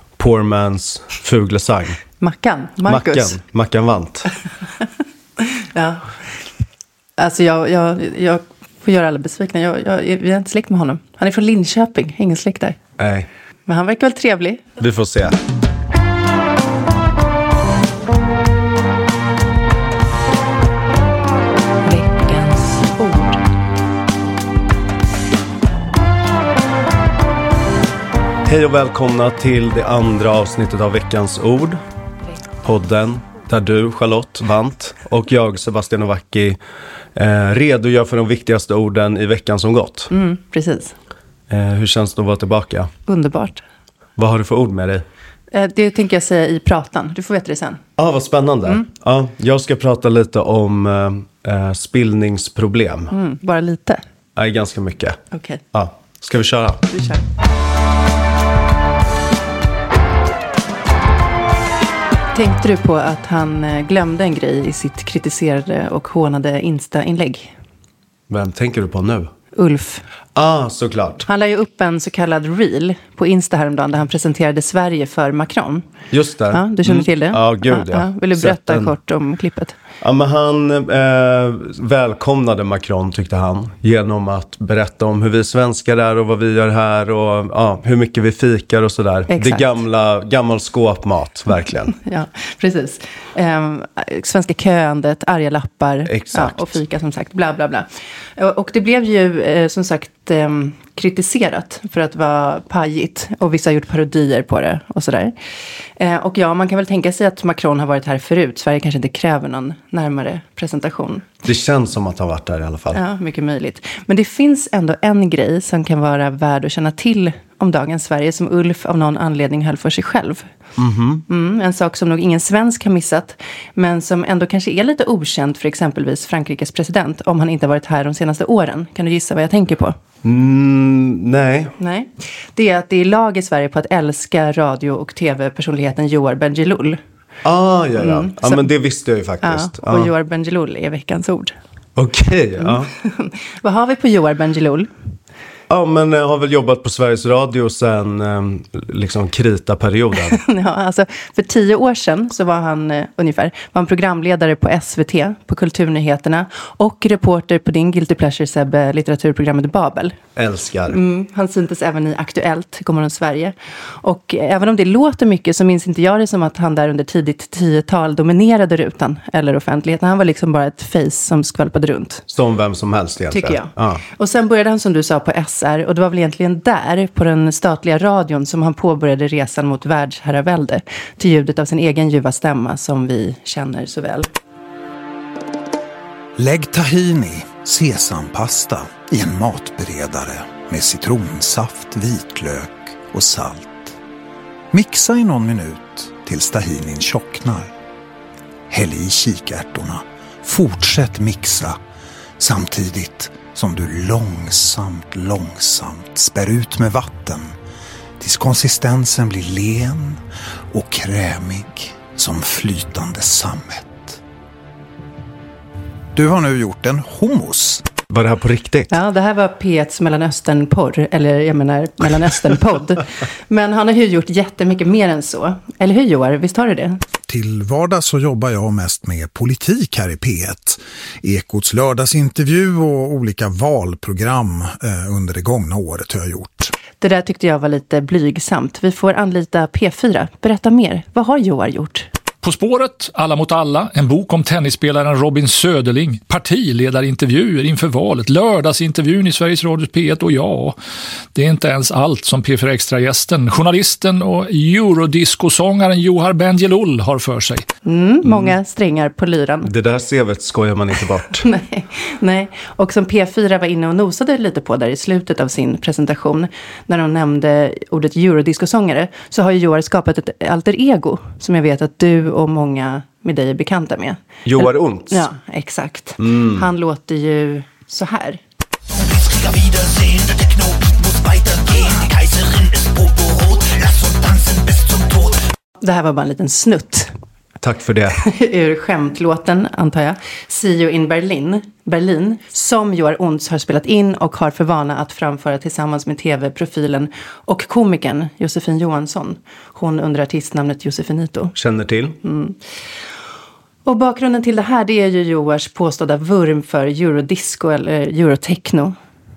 Poor man's Fuglesang. Mackan, Marcus. Mackan, Mackan Vant. Ja. Alltså jag, jag, jag får göra alla besvikna. Jag, jag, jag är inte släkt med honom. Han är från Linköping, ingen släkt där. Nej, Men han verkar väl trevlig. vi får se. Veckans ord. Hej och välkomna till det andra avsnittet av Veckans Ord. Podden där du, Charlotte Vant och jag, Sebastian Novacki, eh, redogör för de viktigaste orden i veckan som gått. Mm, precis. Eh, hur känns det att vara tillbaka? Underbart. Vad har du för ord med dig? Eh, Det tänker jag säga i pratan. Du får veta det sen. Ja, ah, vad spännande. Mm. Ja, jag ska prata lite om eh, eh, spillningsproblem. Mm, bara lite. Nej, ganska mycket. Okej, Ja, ska vi köra? vi kör. Tänkte du på att han eh, glömde en grej i sitt kritiserade och hånade Insta-inlägg? Vem tänker du på nu? Ulf. Ah, såklart. Han la ju upp en så kallad reel på Insta häromdagen där han presenterade Sverige för Macron. Just det. Ja, du känner till det? Mm. Ja, gud ja. Vill du Sett berätta den. kort om klippet? Ja, men han eh, välkomnade Macron, tyckte han, genom att berätta om hur vi svenskar är och vad vi gör här och ja, hur mycket vi fikar och sådär. Exakt. Det gamla, gammal skåpmat, verkligen. Ja, precis. Ehm, svenska köandet, arga lappar Exakt. Ja, och fika som sagt, bla bla bla. Och- Och det blev ju eh, som sagt ehm, kritiserat för att vara pajigt och vissa har gjort parodier på det och sådär. Eh, och ja, man kan väl tänka sig att Macron har varit här förut. Sverige kanske inte kräver någon närmare presentation. Det känns som att han varit där i alla fall. Ja, mycket möjligt. Men det finns ändå en grej som kan vara värd att känna till om dagens Sverige som Ulf av någon anledning höll för sig själv. Mm, en sak som nog ingen svensk har missat, men som ändå kanske är lite okänd för exempelvis Frankrikes president om han inte har varit här de senaste åren. Kan du gissa vad jag tänker på? Mm, nej. Nej. Det är att det är lag i Sverige på att älska radio och tv-personligheten Johar Bendjelloul. Ah, ja, ja. ja Mm, så- men det visste jag ju Ja, faktiskt. och Ja. Johar Bendjelloul är veckans ord. Okej, ja. vad har vi på Johar Bendjelloul? Ja, men jag har väl jobbat på Sveriges Radio sen eh, liksom krita-perioden. Ja, alltså, för tio år sedan så var han eh, ungefär var han programledare på SVT, på Kulturnyheterna och reporter på din Guilty Pleasure, Sebbe, litteraturprogrammet Babel. Älskar. Mm, han syntes även i Aktuellt, Gomorron Sverige. Och eh, även om det låter mycket så minns inte jag det som att han där under tidigt 10-tal dominerade rutan eller offentligheten. Han var liksom bara ett face som skvalpade runt. Som vem som helst egentligen. Tycker jag. Ja. Och sen började han som du sa på SR och det var väl egentligen där, på den statliga radion, som han påbörjade resan mot världsherravälde. Till ljudet av sin egen ljuva stämma som vi känner så väl. Lägg tahini, sesampasta i en matberedare med citronsaft, vitlök och salt. Mixa i någon minut tills tahinin tjocknar. Häll i kikärtorna. Fortsätt mixa samtidigt som du långsamt, långsamt spär ut med vatten tills konsistensen blir len och krämig som flytande sammet. Du har nu gjort en hummus. Var det här på riktigt? Ja, det här var P1s Mellanösternporr, eller jag menar Mellanösternpodd. Men han har ju gjort jättemycket mer än så. Eller hur Joar, visst har du det? Till vardags så jobbar jag mest med politik här i P1. Ekots lördagsintervju och olika valprogram eh, under det gångna året har jag gjort. Det där tyckte jag var lite blygsamt. Vi får anlita P4. Berätta mer. Vad har Joar gjort? På spåret, Alla mot alla, en bok om tennisspelaren Robin Söderling, partiledarintervjuer inför valet, lördagsintervjun i Sveriges Radio P1 och ja, det är inte ens allt som P4 Extra-gästen, journalisten och eurodiscosångaren Johar Bendjelloul har för sig. Mm, många strängar på lyran. Det där CVt skojar man inte bort. Nej, nej, och som P4 var inne och nosade lite på där i slutet av sin presentation, när de nämnde ordet eurodiscosångare, så har ju Joar skapat ett alter ego som jag vet att du och många med dig är bekanta med. Joar Unts. Ja, exakt. Han låter ju så här. Blitzkrieger wiedersehen, der Techno-Beat muss weitergehen. Die Kaiserin ist bobo-rot, lass uns tanzen bis zum Tod. Det här var bara en liten snutt. Tack för det. ur skämtlåten, antar jag, See you in Berlin, Berlin som Joar Onds har spelat in och har för vana att framföra tillsammans med tv-profilen och komikern Josefin Johansson. Hon under artistnamnet Josefinito. Känner till. Mm. Och bakgrunden till det här det är ju Joars påstådda vurm för eurodisco eller eurotechno.